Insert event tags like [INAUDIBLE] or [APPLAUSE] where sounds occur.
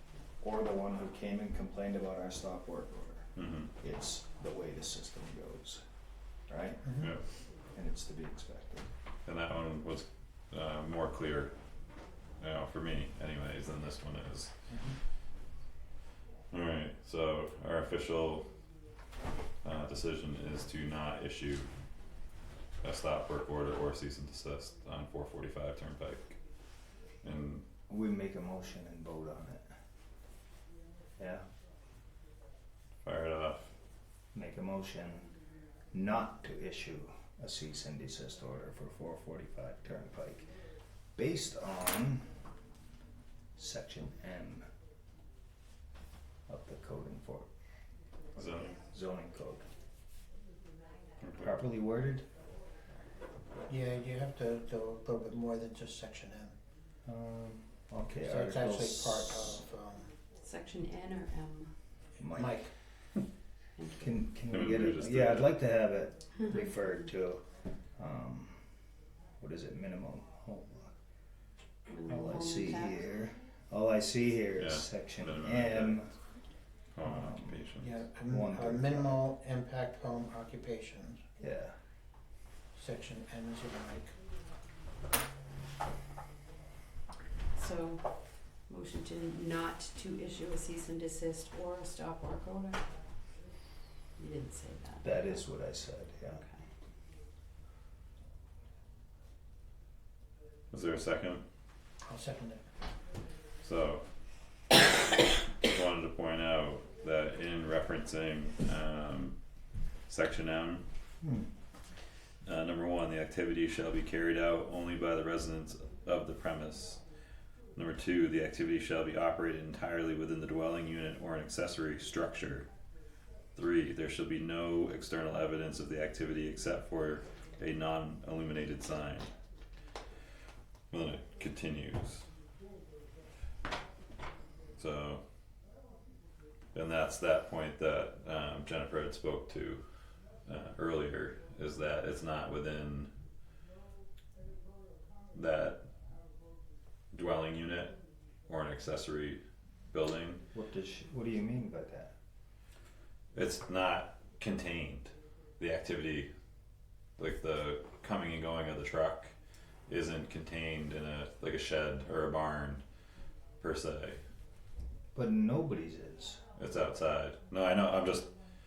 or the one who came and complained about our stop work order. mhm, It's the way the system goes, right? mm-hmm, yeah. And it's to be expected. And that one was uh, more clear, you know, for me anyways, than this one is. mm-hmm. Alright, so our official uh decision is to not issue a stop work order or cease and desist on four forty five Turnpike. And We make a motion and vote on it. Yeah? fire it off. make a motion not to issue a cease and desist order for four forty-five Turnpike based on section M of the code enfor- Zoning. zoning code, Okay. properly worded? yeah, you have to do a little bit more than just section M. Um, okay, So it's Article actually part s- of, um, Section N or M? Mike, Mike, can, can we Can get we it, just yeah, do I'd it? like to have it referred to, um, what is it, minimum, hold on. All Oh, I see here, all I see here is Yeah, section minimum M. Home Um, occupation. yeah, m- uh, Wonderful. minimal impact home occupations, Yeah, section M is your Mike. So, motion to not to issue a cease and desist or a stop work order? You didn't say that. that is what I said, yeah. Okay. Is there a second? I'll second it. So, [COUGHS] just wanted to point out that in referencing um, section M, uh, number one, the activity shall be carried out only by the residents of the premise. Number two, the activity shall be operated entirely within the dwelling unit or an accessory structure. Three, there shall be no external evidence of the activity except for a non-illuminated sign. Well, then it continues. So, and that's that point that um, Jennifer had spoke to uh, earlier is that it's not within that dwelling unit or an accessory building. What does, she- what do you mean by that? It's not contained. The activity, like the coming and going of the truck, isn't contained in a like a shed or a barn per se. But nobody's is. It's outside. No, I know. I'm just.